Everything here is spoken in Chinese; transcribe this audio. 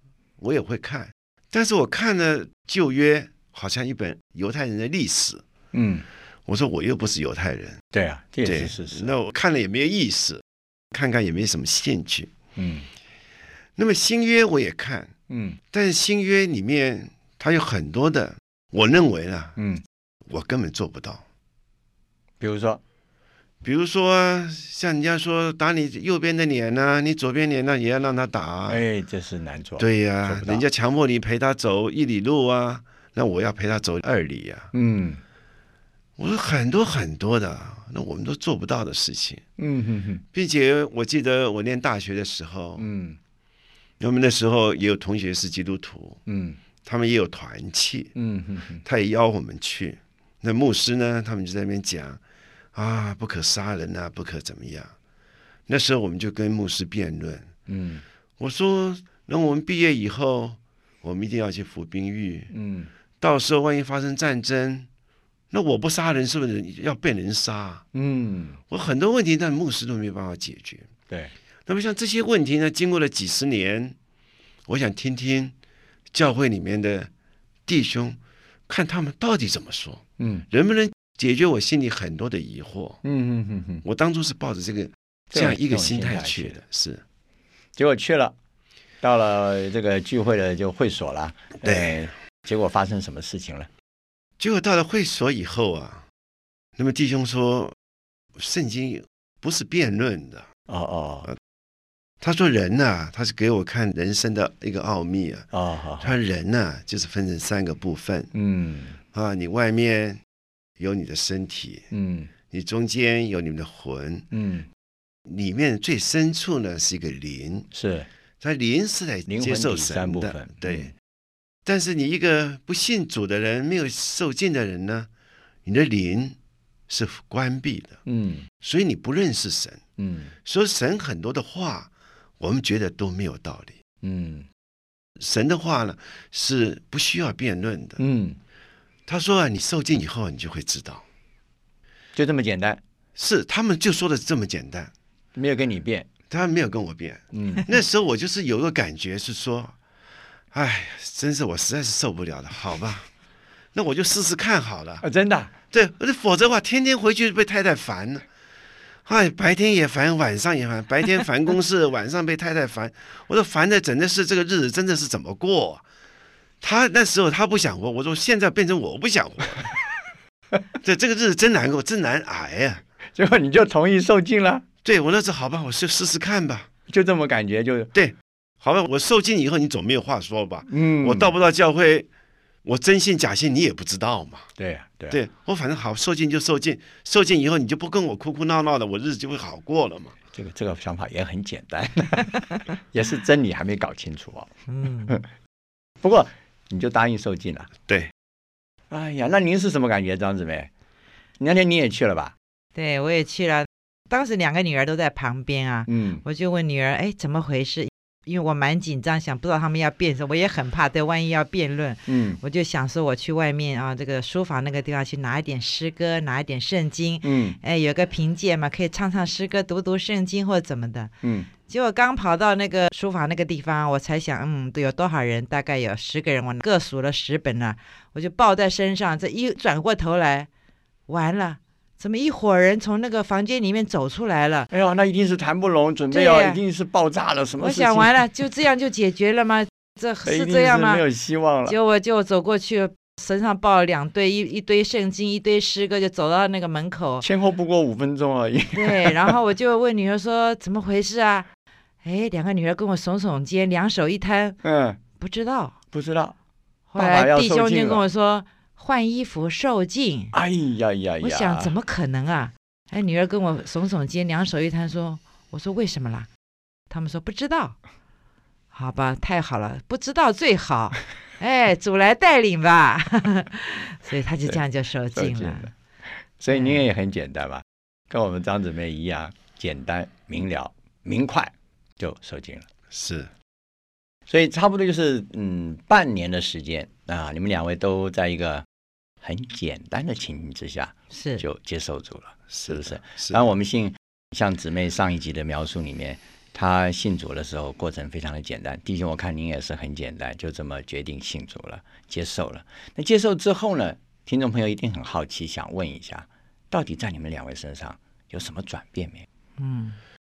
我也会看，但是我看了旧约，好像一本犹太人的历史，嗯，我说我又不是犹太人，对啊，这也对，是事实。那我看了也没有意思，看看也没什么兴趣。嗯那么新约我也看，嗯但是新约里面它有很多的，我认为呢，嗯，我根本做不到。比如说，比如说，像人家说打你右边的脸呢、你左边脸呢、也要让他打啊、哎，这是难做。，对呀、做不到人家强迫你陪他走一里路啊，那我要陪他走二里呀、嗯我说很多很多的，那我们都做不到的事情，嗯哼哼并且我记得我念大学的时候，嗯那么那时候也有同学是基督徒，嗯他们也有团契，嗯哼哼，他也邀我们去。那牧师呢，他们就在那边讲啊，不可杀人啊，不可怎么样。那时候我们就跟牧师辩论，嗯我说，那我们毕业以后，我们一定要去服兵役，嗯到时候万一发生战争，那我不杀人是不是要被人杀？嗯，我很多问题，但牧师都没办法解决。对，那么像这些问题呢，经过了几十年，我想听听教会里面的弟兄，看他们到底怎么说，嗯能不能解决我心里很多的疑惑。嗯嗯嗯嗯，我当初是抱着这个这样一个心态去的，是结果去了，到了这个聚会的就会所了。对呃，结果发生什么事情了？结果到了会所以后啊，那么弟兄说，圣经不是辩论的。哦哦他说人呐、他是给我看人生的一个奥秘啊。哦，好，好他人呐、就是分成三个部分嗯啊，你外面有你的身体，嗯你中间有你们的魂，嗯，里面最深处呢是一个灵，是它灵是来灵魂接受第三神部的分，，嗯对。但是你一个不信主的人，没有受浸的人呢，你的灵是关闭的，嗯，所以你不认识神。嗯所以神很多的话，我们觉得都没有道理。嗯神的话呢是不需要辩论的。嗯，他说啊，你受浸以后，你就会知道。就这么简单，是他们就说的这么简单，没有跟你辩。他没有跟我变。嗯，那时候我就是有一个感觉是说，哎，真是我实在是受不了了，好吧，那我就试试看好 了。啊，真的啊，对，否则的话，天天回去被太太烦了。哎，白天也烦，晚上也烦，白天烦公事，晚上被太太烦，我都烦的，真的是这个日子真的是怎么过？他那时候他不想活，我说现在变成我不想活了，对，这个日子真难过，真难挨呀、结果你就同意受尽了，对我那时候好吧，我就试试看吧，就这么感觉就好吧，我受尽以后你总没有话说吧？嗯，我到不到教会，我真信假信你也不知道嘛。对啊对啊对我反正好受尽就受尽，受尽以后你就不跟我哭哭闹闹的，我日子就会好过了嘛。这个这个想法也很简 单，也是真理还没搞清楚哦。嗯，不过你就答应受尽了。对，哎呀，那您是什么感觉，张姊妹？那天你也去了吧？对我也去了，当时两个女儿都在旁边啊，嗯，我就问女儿，哎，怎么回事？因为我蛮紧张，想不知道他们要辩什么，我也很怕，对，万一要辩论，嗯我就想说我去外面啊，这个书房那个地方去拿一点诗歌，拿一点圣经，嗯哎，有个凭借嘛，可以唱唱诗歌，读读圣经或者怎么的。嗯结果刚跑到那个书房那个地方，我才想，嗯，有多少人？大概有十个人，我各数了十本了，我就抱在身上。这一转过头来，完了，怎么一伙人从那个房间里面走出来了？哎呦，那一定是谈不拢，准备对要呀一定是爆炸了，什么我事情？想完了，就这样就解决了吗？这哎一是定这样吗没？有希望了。结果就走过去，身上抱了两堆一一堆圣经，一堆诗歌，就走到那个门口。 前后不过五分钟而 已。对，然后我就问女儿说：“怎么回事啊？”哎，两个女儿跟我耸耸肩，两手一摊，嗯，不知道。不知道。后爸爸来要弟受兄就尽跟了我说换衣服受尽，哎呀呀呀！我想怎么可能啊？哎，女儿跟我耸耸肩，两手一摊说：“我说为什么啦？”他们说不知道。好吧，太好了，不知道最好。哎，主来带领吧。 所以他就这样就受受尽尽了。了。所以您也很简单吧，跟我们张姊妹一样，简单明了、明快就受尽了。是所以差不多就是嗯半年的时间啊，你们两位都在一个很简单的情形之下是，就接受主了，是不是？是然后我们信像姊妹上一集的描述里面，她信主的时候过程非常的简单。弟兄，我看您也是很简单，就这么决定信主了，接受了。那接受之后呢，听众朋友一定很好奇，想问一下，到底在你们两位身上有什么转变没有？嗯，